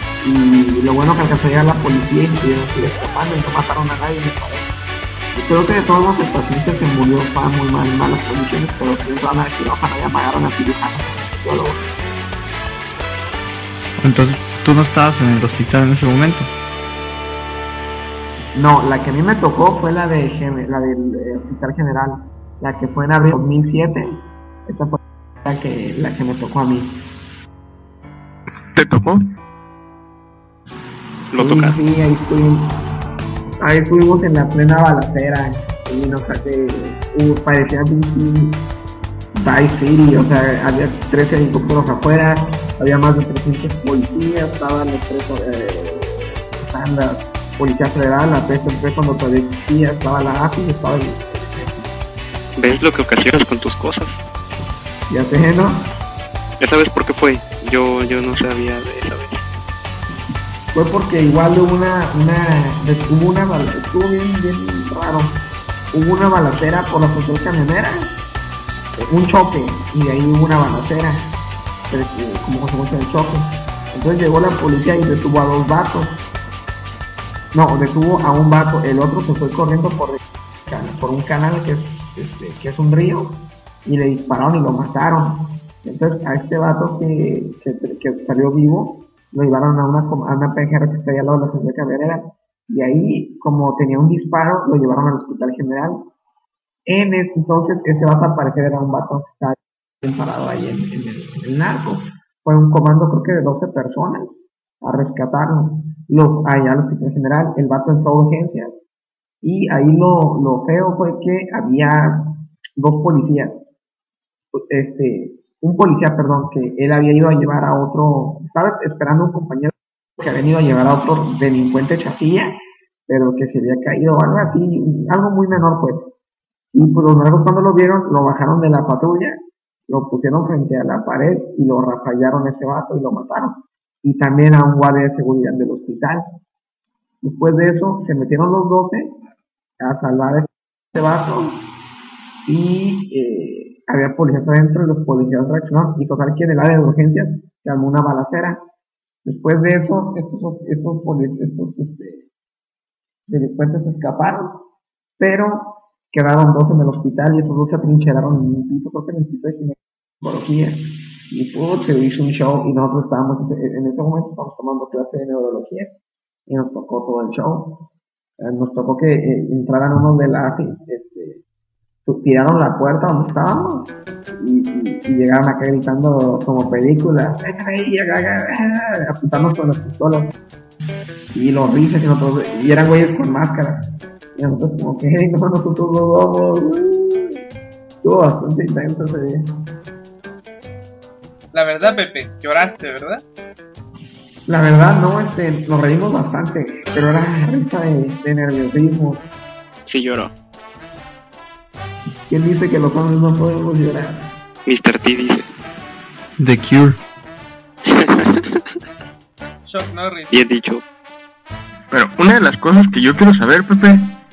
Y lo bueno que alcanzó a llegar la policía y pudieron seguir escapando y no mataron a nadie, me parece. Y creo que de todos los el paciente se murió, estaba muy mal, en malas condiciones, pero entraron al quirófano y amagaron al cirujano. Entonces, tú no estabas en el hospital en ese momento. No, la que a mí me tocó fue la de la del eh, Hospital General, la que fue en abril de 2007. Esa fue la que, la que me tocó a mí. ¿Te tocó? Lo Sí, tocaron. Sí, ahí estuvimos, ahí estuvimos en la plena balacera y nos saqué, uh, parecía Vice City, o sea, había 13 helicópteros afuera, había más de 300 policías, estaban los tres, eh, estaban la Policía Federal, la PSP cuando todavía existía, estaba la AFI, estaba el, ¿Ves lo que ocasionas con tus cosas? Ya sé, ¿no? Ya sabes por qué fue. Yo, yo no sabía de esa vez. fue porque igual hubo una, una, hubo una, estuvo bien, bien raro, hubo una balacera por la central camionera, un choque, y de ahí hubo una balacera, pero, eh, como consecuencia del choque. Entonces llegó la policía y detuvo a dos vatos. No, detuvo a un vato, el otro se fue corriendo por, por un canal que es, este, que es un río, y le dispararon y lo mataron. Entonces a este vato que, que, salió vivo, lo llevaron a una, a una PGR que está ahí al lado de la central camionera y ahí como tenía un disparo lo llevaron al hospital general. En ese entonces ese vato al parecer era un vato que estaba parado ahí en, el, en narco. Fue un comando creo que de 12 personas a rescatarlo. Lo, allá al hospital general el vato entró a urgencias. Y ahí lo, lo feo fue que había dos policías este un policía, perdón, que él había ido a llevar a otro, estaba esperando un compañero que había ido a llevar a otro delincuente chafilla, pero que se había caído o algo así, algo muy menor pues. Y pues los narcos cuando lo vieron, lo bajaron de la patrulla, lo pusieron frente a la pared y lo rafallaron ese vato y lo mataron. Y también a un guardia de seguridad del hospital. Después de eso, se metieron los 12 a salvar a este vato y eh, había policías adentro y los policías reaccionaron y total que en el área de urgencias se armó una balacera. Después de eso, estos, estos, estos este, delincuentes escaparon, pero quedaron dos en el hospital y esos dos se atrincheraron en un piso, creo que en el piso de ginecología. Y pues, se hizo un show y nosotros estábamos, en ese momento estábamos tomando clase de neurología y nos tocó todo el show. Eh, nos tocó que eh, entraran unos de la este, tiraron la puerta donde estábamos y, y, y llegaron acá gritando como película, apuntando con las pistolas. Y los risas y nosotros, y eran güeyes con máscaras. Y nosotros como que, no, nosotros no vamos. Estuvo bastante intenso ese día. La verdad, Pepe, lloraste, ¿verdad? La verdad, no, este, nos reímos bastante, pero era risa de, de nerviosismo. Sí lloró. ¿Quién dice que los hombres no podemos llorar? Mr. T dice. The Cure. Chuck Norris. Bien dicho. Bueno, una de las cosas que yo quiero saber, Pepe,